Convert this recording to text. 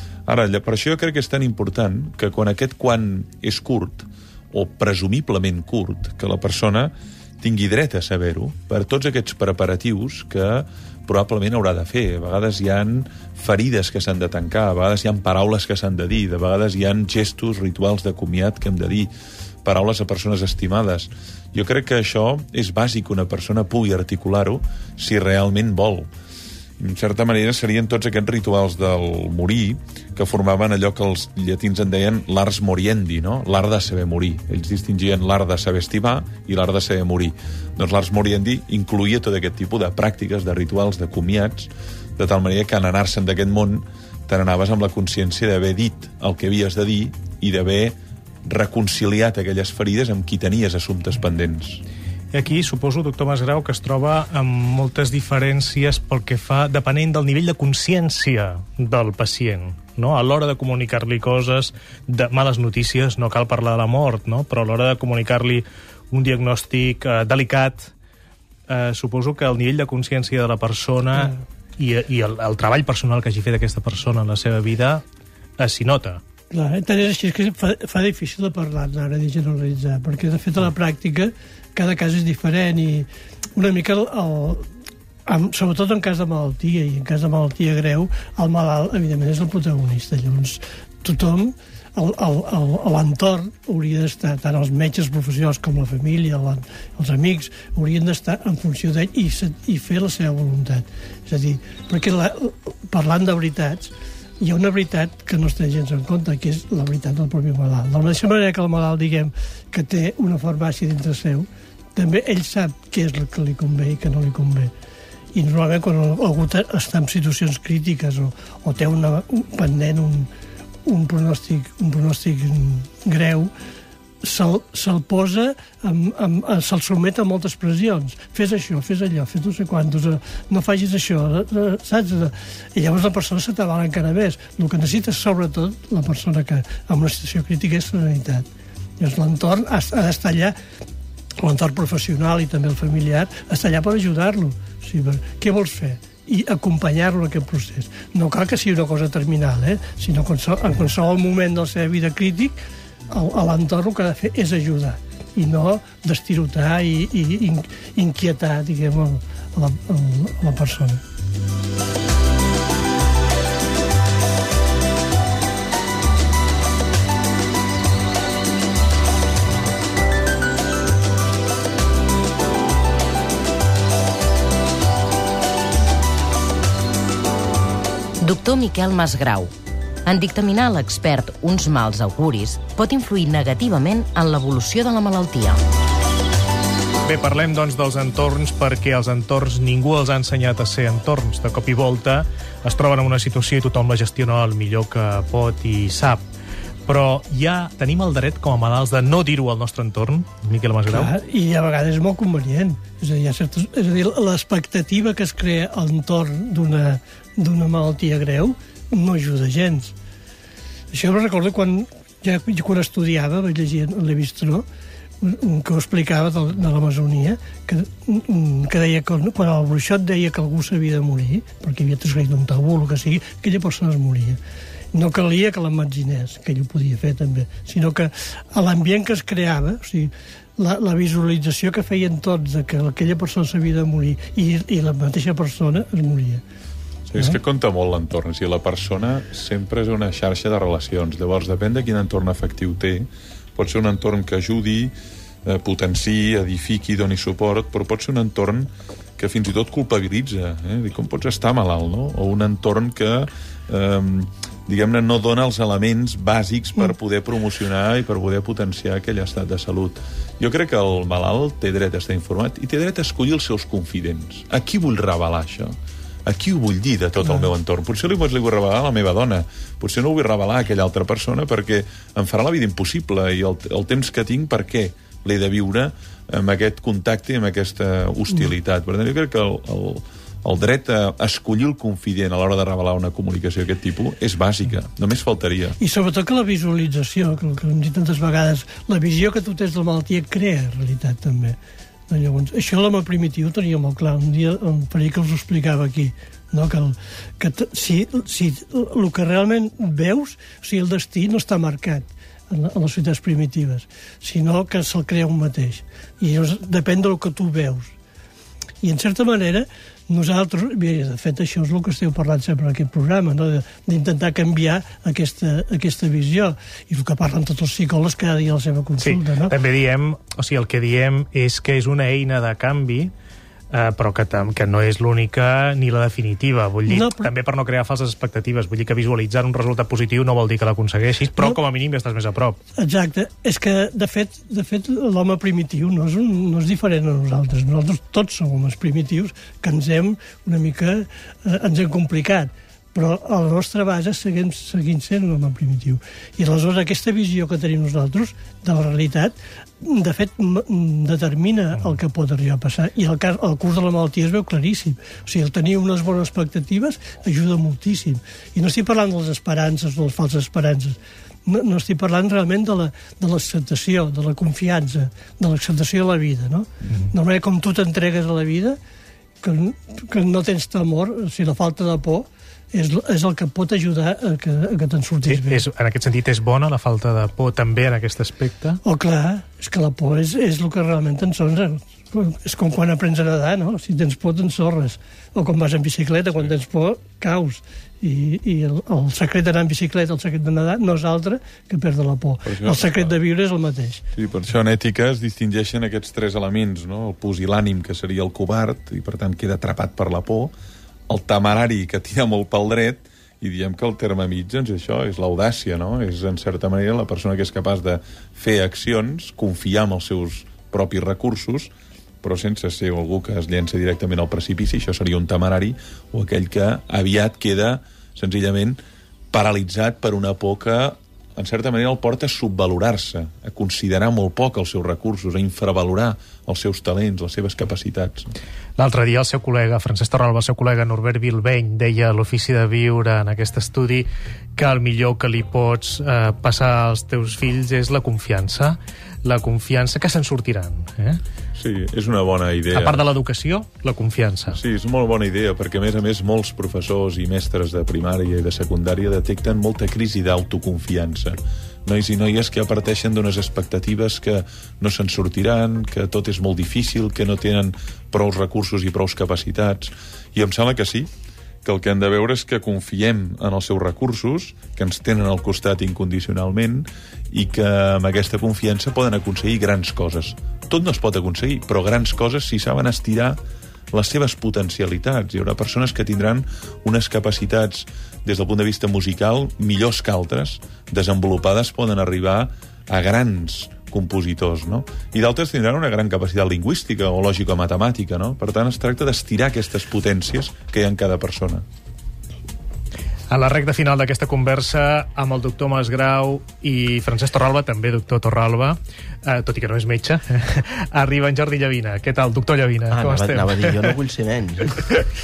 Ara, per això jo crec que és tan important que quan aquest quan és curt, o presumiblement curt, que la persona tingui dret a saber-ho per tots aquests preparatius que probablement haurà de fer. A vegades hi han ferides que s'han de tancar, a vegades hi han paraules que s'han de dir, de vegades hi han gestos, rituals de comiat que hem de dir, paraules a persones estimades. Jo crec que això és bàsic una persona pugui articular-ho si realment vol. En certa manera serien tots aquests rituals del morir que formaven allò que els llatins en deien l'ars moriendi, no? l'art de saber morir. Ells distingien l'art de saber estimar i l'art de saber morir. Doncs l'ars moriendi incluïa tot aquest tipus de pràctiques, de rituals, de comiats, de tal manera que en anar-se'n d'aquest món te n'anaves amb la consciència d'haver dit el que havies de dir i d'haver reconciliat aquelles ferides amb qui tenies assumptes pendents. I aquí suposo, doctor Masgrau, que es troba amb moltes diferències pel que fa, depenent del nivell de consciència del pacient. No? A l'hora de comunicar-li coses, de males notícies, no cal parlar de la mort, no? però a l'hora de comunicar-li un diagnòstic eh, delicat, eh, suposo que el nivell de consciència de la persona i, i el, el treball personal que hagi fet aquesta persona en la seva vida eh, s'hi nota. Clar, eh, tant és així que fa, fa difícil de parlar ara, de generalitzar, perquè de fet a la pràctica cada cas és diferent i una mica el, el, en, sobretot en cas de malaltia i en cas de malaltia greu, el malalt evidentment és el protagonista, llavors tothom l'entorn hauria d'estar, tant els metges professionals com la família, la, els amics, haurien d'estar en funció d'ell i, i fer la seva voluntat. És a dir, perquè la, parlant de veritats, hi ha una veritat que no es té gens en compte, que és la veritat del propi malalt. De la mateixa manera que el malalt, diguem, que té una farmàcia dintre seu, també ell sap què és el que li convé i que no li convé. I normalment quan algú està en situacions crítiques o, o té una, un pendent, un, un pronòstic, un pronòstic greu, se'l se posa, amb, amb, se'l sotmet a moltes pressions. Fes això, fes allò, fes no sé quantos, eh, no facis això, eh, eh, saps? I llavors la persona se t'avala encara més. El que necessita, sobretot, la persona que en una situació crítica és serenitat. Llavors l'entorn ha, ha d'estar allà l'entorn professional i també el familiar està allà per ajudar-lo. O sigui, què vols fer? i acompanyar-lo en aquest procés. No cal que sigui una cosa terminal, eh? sinó que en qualsevol- en qualsevol moment de la seva vida crític l'entorn el que ha de fer és ajudar i no destirotar i, i in, inquietar, diguem, la, el, la persona. Doctor Miquel Masgrau. En dictaminar l'expert uns mals auguris pot influir negativament en l'evolució de la malaltia. Bé, parlem doncs dels entorns perquè els entorns ningú els ha ensenyat a ser entorns. De cop i volta es troben en una situació i tothom la gestiona el millor que pot i sap. Però ja tenim el dret com a malalts de no dir-ho al nostre entorn, Miquel Masgrau? Clar, I a vegades és molt convenient. És a dir, hi ha certes, és a dir l'expectativa que es crea a l'entorn d'una d'una malaltia greu no ajuda gens. Això ho recordo quan, ja, quan estudiava, vaig llegir un, un que ho explicava de, de l'Amazonia, que, que deia que quan el bruixot deia que algú s'havia de morir, perquè havia transgredit un tabú, el que sigui, aquella persona es moria. No calia que l'emmetzinés, que ell ho podia fer també, sinó que l'ambient que es creava, o sigui, la, la visualització que feien tots de que aquella persona s'havia de morir i, i la mateixa persona es moria. És que compta molt l'entorn. O sigui, la persona sempre és una xarxa de relacions. Llavors, depèn de quin entorn afectiu té. Pot ser un entorn que ajudi, eh, potenciï, edifiqui, doni suport, però pot ser un entorn que fins i tot culpabilitza. Eh? Com pots estar malalt, no? O un entorn que, eh, diguem-ne, no dona els elements bàsics per poder promocionar i per poder potenciar aquell estat de salut. Jo crec que el malalt té dret a estar informat i té dret a escollir els seus confidents. A qui vull revelar això? A qui ho vull dir de tot el meu entorn? Potser li, li vull revelar a la meva dona, potser no ho vull revelar a aquella altra persona perquè em farà la vida impossible i el, el temps que tinc, per què l'he de viure amb aquest contacte i amb aquesta hostilitat? Per tant, jo crec que el, el, el dret a escollir el confident a l'hora de revelar una comunicació d'aquest tipus és bàsica, només faltaria. I sobretot que la visualització, que que hem dit tantes vegades, la visió que tu tens de la malaltia crea realitat també. No, llavors, això l'home primitiu tenia molt clar. Un dia en Perill que us ho explicava aquí. No? Que, el, que si, si el que realment veus, o sigui, el destí no està marcat en, en les societats primitives, sinó que se'l crea un mateix. I llavors depèn del que tu veus. I, en certa manera, nosaltres, bé, de fet, això és el que esteu parlant sempre en aquest programa, no? De- d'intentar canviar aquesta, aquesta visió. I el que parlen tots els psicòlegs cada dia a la seva Sí, consulta, no? també diem, o sigui, el que diem és que és una eina de canvi, eh, però que, que no és l'única ni la definitiva. Vull dir, No, però- també per no crear falses expectatives. Vull dir que visualitzar un resultat positiu no vol dir que l'aconsegueixis, però No. no. com a mínim ja estàs més a prop. Exacte. És que, de fet, de fet l'home primitiu no és, un, no és diferent a nosaltres. Nosaltres tots som homes primitius que ens hem una mica... Eh, ens hem complicat però a la nostra base seguim, seguim sent un home primitiu. I aleshores aquesta visió que tenim nosaltres de la realitat, de fet, determina el que pot arribar a passar. I el, cas, el curs de la malaltia es veu claríssim. O sigui, el tenir unes bones expectatives ajuda moltíssim. I no estic parlant de les esperances, de les falses esperances, no, no estic parlant realment de la- de l'acceptació, de, de la confiança, de l'acceptació de la vida, no? Mm -hmm. Normalment, com tu t'entregues a la vida, que, que no tens temor, o sigui, la falta de por, és, és el que pot ajudar a que, a que te'n Sí, surtis bé. és, en aquest sentit és bona la falta de por també en aquest aspecte. Oh, clar, és que la por és, és el que realment t'ensonsa. És com quan aprens a nedar, no? Si tens por, t'ensorres. O quan vas en bicicleta, quan tens por, caus. I, i el, el secret d'anar en bicicleta, el secret de nedar, no és altre que perdre la por. Per això- El secret de viure és el mateix. Sí, per això en ètica es distingeixen aquests tres elements, no? el pusil·lànim, que seria el covard, i per tant queda atrapat per la por, el temerari, que tira molt pel dret, i diem que el terme mig, doncs això, és l'audàcia, no? És, en certa manera, la persona que és capaç de fer accions, confiar en els seus propis recursos, però sense ser algú que es llença directament al precipici, això seria un temerari, o aquell que aviat queda, senzillament, paralitzat per una por que en certa manera el porta a subvalorar-se, a considerar molt poc els seus recursos, a infravalorar els seus talents, les seves capacitats. L'altre dia el seu col·lega, Francesc Torralba, el seu col·lega Norbert Bilbeny, deia a l'ofici de viure en aquest estudi que el millor que li pots eh, passar als teus fills és la confiança, la confiança que se'n sortiran. Eh? Sí, és una bona idea. A part de l'educació, la confiança. Sí, és una molt bona idea, perquè a més a més molts professors i mestres de primària i de secundària detecten molta crisi d'autoconfiança. Nois i noies que parteixen d'unes expectatives que no se'n sortiran, que tot és molt difícil, que no tenen prou recursos i prou capacitats. I em sembla que sí, que el que hem de veure és que confiem en els seus recursos, que ens tenen al costat incondicionalment i que amb aquesta confiança poden aconseguir grans coses. Tot no es pot aconseguir, però grans coses si saben estirar les seves potencialitats. Hi haurà persones que tindran unes capacitats des del punt de vista musical millors que altres, desenvolupades poden arribar a grans compositors, no? I d'altres tindran una gran capacitat lingüística o lògico-matemàtica, no? Per tant, es tracta d'estirar aquestes potències que hi ha en cada persona. A la recta final d'aquesta conversa amb el doctor Masgrau i Francesc Torralba, també doctor Torralba, eh, tot i que no és metge, arriba en Jordi Llavina. Què tal, doctor Llavina? Ah, Com anava, estem? anava a dir, jo no vull ser menys.